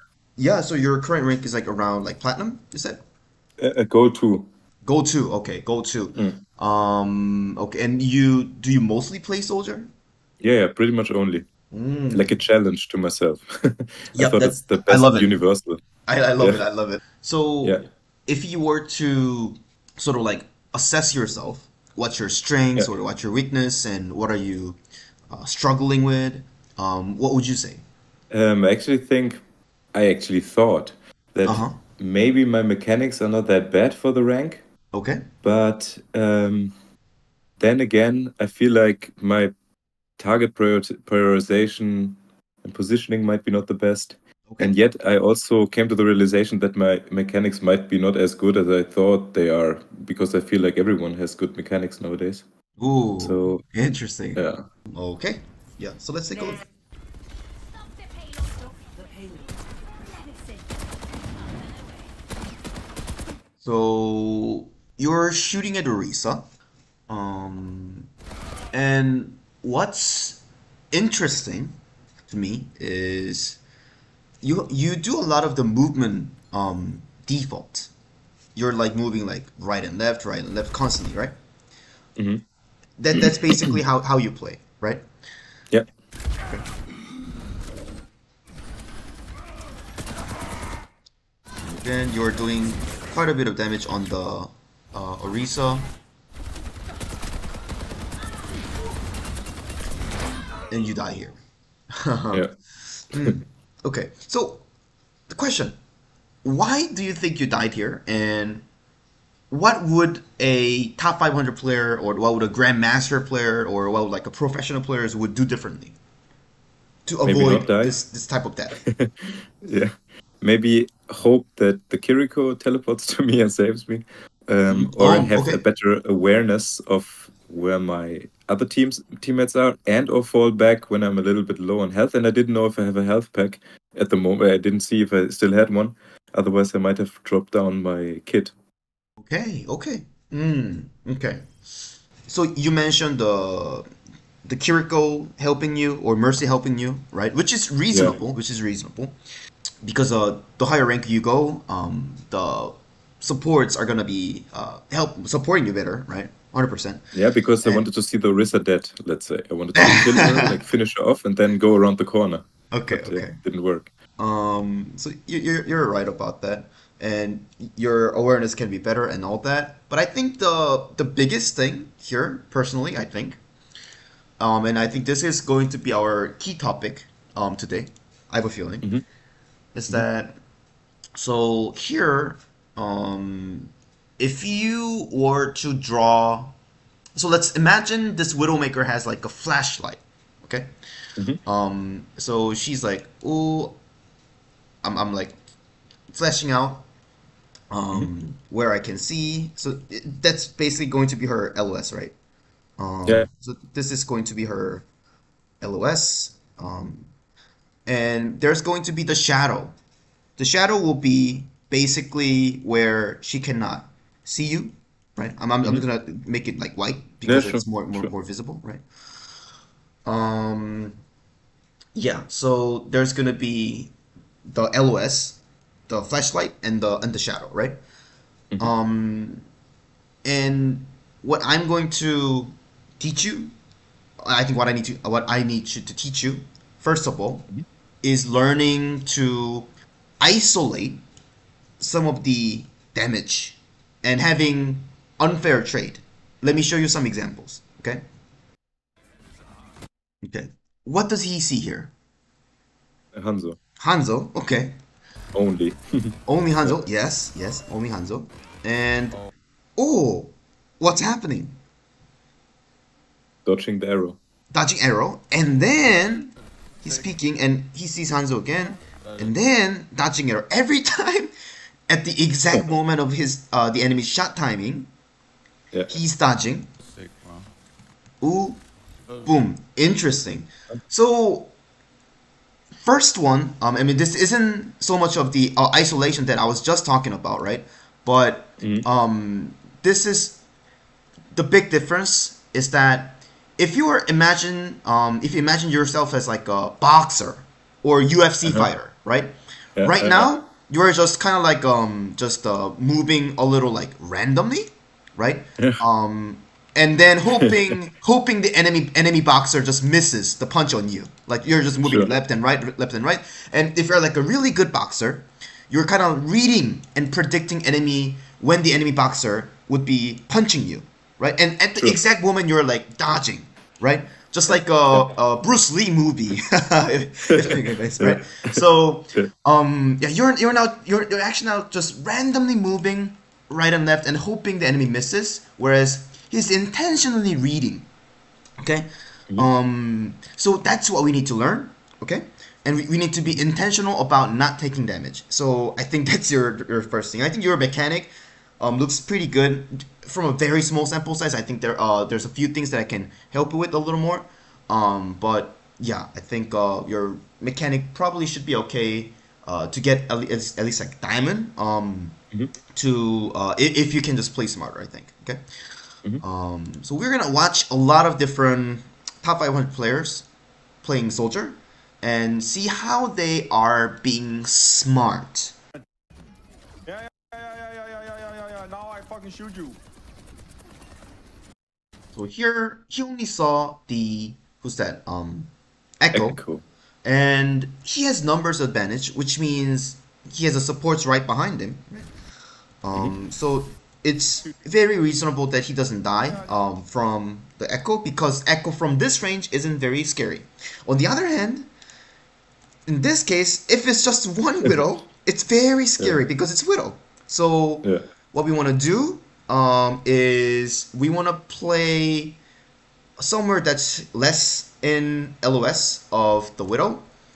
Yeah, so your current rank is like around like platinum, you said? A, a gold 2. Gold 2, okay, gold 2. Mm. Um, okay, and you, do you mostly play soldier? Yeah, yeah, pretty much only. Mm. Like a challenge to myself. I Yep, thought that's- it's the I best love it. I, I love Yeah. it. I love it. So, Yeah. if you were to sort of like assess yourself, what's your strengths Yeah. or what's your weakness, and what are you uh, struggling with? Um, what would you say? Um, I actually think, I actually thought that Uh-huh. maybe my mechanics are not that bad for the rank, Okay. but um, then again, I feel like my target priori- prioritization and positioning might be not the best. Okay. And yet, I also came to the realization that my mechanics might be not as good as I thought they are, because I feel like everyone has good mechanics nowadays. Ooh. So, interesting. yeah. Okay. Yeah. So let's take a look. Stop the payload. Stop the payload. Listen. So you're shooting at Orisa. Um, and what's interesting to me is you you do a lot of the movement um, default. You're like moving like right and left, right and left constantly, right? Mhm. That that's basically how, how you play, right? Yeah. Then you're doing quite a bit of damage on the uh, Orisa. And you die here. Yeah. Okay, so the question why do you think you died here? And what would a top 500 player, or what would a grandmaster player, or what would like a professional players would do differently to avoid this, this type of death? yeah. Maybe hope that the Kiriko teleports to me and saves me, um, or Oh, have okay. a better awareness of where my other teams teammates are, and or fall back when I'm a little bit low on health. And I didn't know if I have a health pack at the moment. I didn't see if I still had one. Otherwise, I might have dropped down my kit. Okay, okay. Mm, okay. So you mentioned the the Kiriko helping you or Mercy helping you, right? Which is reasonable, which is reasonable. Because uh the higher rank you go, um the supports are gonna be uh help supporting you better, right? Hundred percent. Yeah, because I And- wanted to see the Orisa dead. Let's say I wanted to kill her, like finish her off, and then go around the corner. Okay, But, uh, okay. didn't work. Um, so you- you're you're right about that, and your awareness can be better and all that. But I think the the biggest thing here, personally, I think, um, and I think this is going to be our key topic um today. I have a feeling Mhm. is that so here, um, if you were to draw, so let's imagine this Widowmaker has like a flashlight, okay? Mhm. Um, so she's like, oh, I'm, I'm like flashing out um, where I can see. So it, that's basically going to be her LOS, right? Um, Yeah. So this is going to be her LOS. Um, and there's going to be the shadow. The shadow will be basically where she cannot see you, right? I'm, I'm, I'm gonna make it like white because Mm-hmm. sure, it's more more, sure. more visible, right? Um, yeah. So there's gonna be the LOS, the flashlight, and the and the shadow, right? Mhm. Um, and what I'm going to teach you, I think what I need to what I need to, to teach you, first of all, Mhm. is learning to isolate some of the damage and having unfair trade. Let me show you some examples. Okay. Okay. What does he see here? Hanzo Hanzo. Okay. only. Only Hanzo. Yes, yes, only Hanzo. And oh, what's happening? Dodging the arrow. dodging arrow, and then he's peeking and he sees Hanzo again, and then dodging arrow every time at the exact moment of his uh, the enemy's shot timing. Yeah. He's dodging. Sick, man. Ooh, boom, interesting. So first one, um, I mean this isn't so much of the uh, isolation that I was just talking about, right? But um, this is the big difference is that if you were imagine um, if you imagine yourself as like a boxer or UFC fighter, right? Yeah, right yeah, now you're just kind of like um just uh, moving a little like randomly, right? Um, and then hoping hoping the enemy enemy boxer just misses the punch on you. Like you're just moving Sure. left and right, left and right. And if you're like a really good boxer, you're kind of reading and predicting enemy when the enemy boxer would be punching you, right? And at the True. exact moment you're like dodging, right? Just like a, a Bruce Lee movie, right? So, um, yeah, you're you're now you're you're actually now just randomly moving right and left and hoping the enemy misses, whereas he's intentionally reading. Okay, um, so that's what we need to learn. Okay, and we, we need to be intentional about not taking damage. So I think that's your your first thing. I think you're a mechanic um, looks pretty good from a very small sample size. I think there uh there's a few things that I can help you with a little more. Um, but yeah, I think uh, your mechanic probably should be okay uh, to get at least, at least like diamond. Um, to uh, if you can just play smarter, I think. Okay. Um, so we're gonna watch a lot of different top 500 players playing soldier and see how they are being smart. Fucking shoot you. So here he only saw the who's that? Um, Echo, Echo. and he has numbers advantage, which means he has a supports right behind him. Um, so it's very reasonable that he doesn't die um, from the Echo because Echo from this range isn't very scary. On the other hand, in this case, if it's just one Widow, it's very scary because it's Widow. So Yeah. What we want to do um, is we want to play somewhere that's less in LOS of the Widow.